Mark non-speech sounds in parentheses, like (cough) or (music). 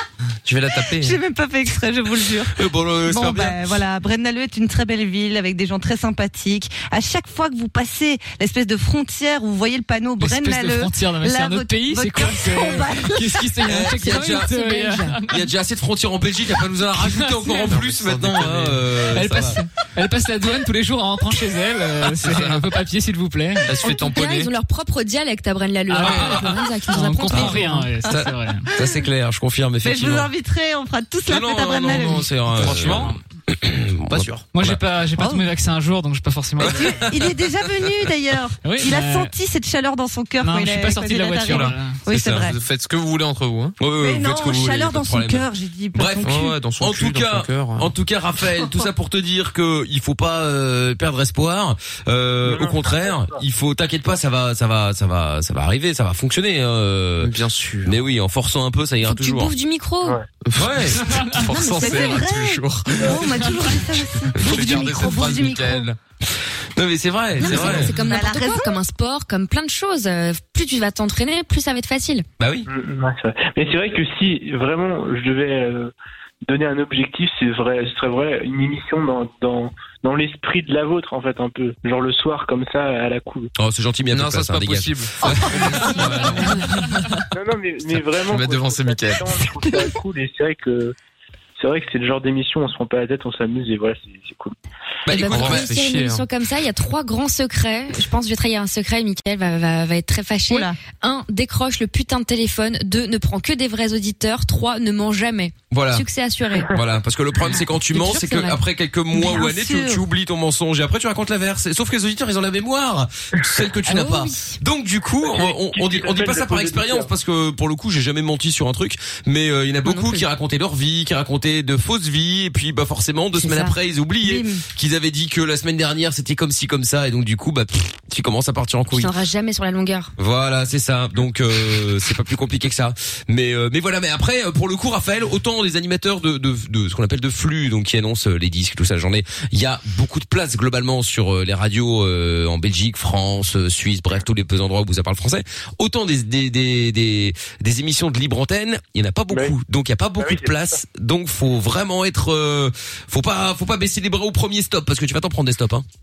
Je vais la taper. hein. j'ai même pas fait exprès, je vous le jure. Euh, Bon, euh, Bon, j'espère ben, bien. voilà, Brennaleu est une très belle ville avec des gens très sympathiques. À chaque fois que vous passez l'espèce de frontière où vous voyez le panneau L'espèce de Brennaleu, frontière, non, mais c'est un autre pays, c'est quoi que- (laughs) Qu'est-ce (laughs) qui se- il y a un Il y a checkpoint, déjà- euh, il y a- il y a déjà assez de frontières en Belgique, il va pas (laughs) nous en rajouter encore en plus maintenant. hein, euh, elle, ça passe, va. elle passe la douane tous les jours en rentrant chez elle. euh, c'est un peu papier, s'il vous plaît. Elle se fait Là, ils ont leur propre dialecte à Braine-l'Alleud. Ah ouais. Alors, Lorenza qui nous On apprend comprend toujours, rien, hein. ouais, ça, c'est vrai. Ça c'est clair, je confirme mais je effectivement. vous inviterai, on fera tous la Non, fête à non, non, Brennaleu. non, c'est euh, Franchement, pas sûr. Moi, j'ai pas, j'ai pas tous mes vaccins un jour, donc j'ai pas forcément. Il est déjà venu d'ailleurs. (laughs) Oui, il a mais- senti cette chaleur dans son cœur Non, quand je il suis a pas sorti quand de la il est voiture, arrivé. là. Oui, c'est vrai. Vous Faites ce que vous voulez entre vous. Hein. Mais non, chaleur dans son cœur, j'ai dit. pas Bref, son cul. en tout cas, hein. en tout cas, Raphaël, tout ça pour te dire que il faut pas euh, perdre espoir. Euh, au contraire, il faut. T'inquiète pas, ça va, ça va, ça va, ça va arriver, ça va fonctionner. hein, euh. Bien sûr. Mais oui, en forçant un peu, ça ira Tu toujours. bouffes du micro. (laughs) Ouais. Forçant, c'est c'est vrai. vrai. toujours. Oh, on m'a toujours dit ça J'ai gardé cette bouffe phrase, du micro. Michael. Non mais c'est vrai, Non, c'est mais vrai. C'est Bah, comme n'importe quoi, comme un sport, comme plein de choses. Euh, Plus tu vas t'entraîner, plus ça va être facile. Bah oui. Mais Mm, c'est vrai que si vraiment je devais euh, donner un objectif, c'est vrai, ce serait vrai une émission dans, dans, dans l'esprit de la vôtre, en fait, un peu. Genre le soir, comme ça, à la cool. Oh, c'est gentil, mais Non, ça c'est pas possible. Non, non, mais, mais vraiment. Je vais devancer Michael. Je trouve ça cool et c'est vrai que. C'est vrai que c'est le genre d'émission, on se prend pas la tête, on s'amuse et voilà, c'est c'est cool. Bah, Et bah, pour réussir une hein. émission comme ça, il y a trois grands secrets. Je pense que je vais trahir un secret. Michael va, va, va être très fâché. Un, décroche le putain de téléphone. Deux, ne prends que des vrais auditeurs. Trois, ne mens jamais. Voilà. Succès assuré. (laughs) Voilà, parce que le problème c'est quand tu Je te mens, jure c'est que que c'est vrai. après quelques mois Bien ou années, tu, sûr. tu oublies ton mensonge et après tu racontes l'inverse. Et Sauf que les auditeurs, ils ont la mémoire, celle que tu Ah n'as oui. pas. Donc du coup, on, on, on dit, on dit pas ça par expérience parce que pour le coup, j'ai jamais menti sur un truc, mais euh, il y en a beaucoup qui racontaient leur vie, qui racontaient de fausses vies, et puis bah forcément deux semaines ça. après, ils oubliaient qu'ils avaient dit que la semaine dernière c'était comme ci comme ça, et donc du coup, bah pff, tu commences à partir en Tu couille. t'en rase jamais sur la longueur. Voilà, c'est ça. Donc euh, c'est pas plus compliqué que ça. Mais euh, mais voilà. Mais après, euh, pour le coup, Raphaël, autant les animateurs de de, de ce qu'on appelle de flux, donc qui annoncent euh, les disques, tout ça, la journée, il y a beaucoup de place globalement sur euh, les radios euh, en Belgique, France, euh, Suisse, bref, tous les petits endroits où vous parle français. Autant des des des des, des émissions de libre antenne, il y en a pas beaucoup. Donc il y Ah a pas beaucoup de place. Donc faut vraiment être, euh, faut pas faut pas baisser les bras au premier stop parce que tu vas t'en prendre des stops. Hein.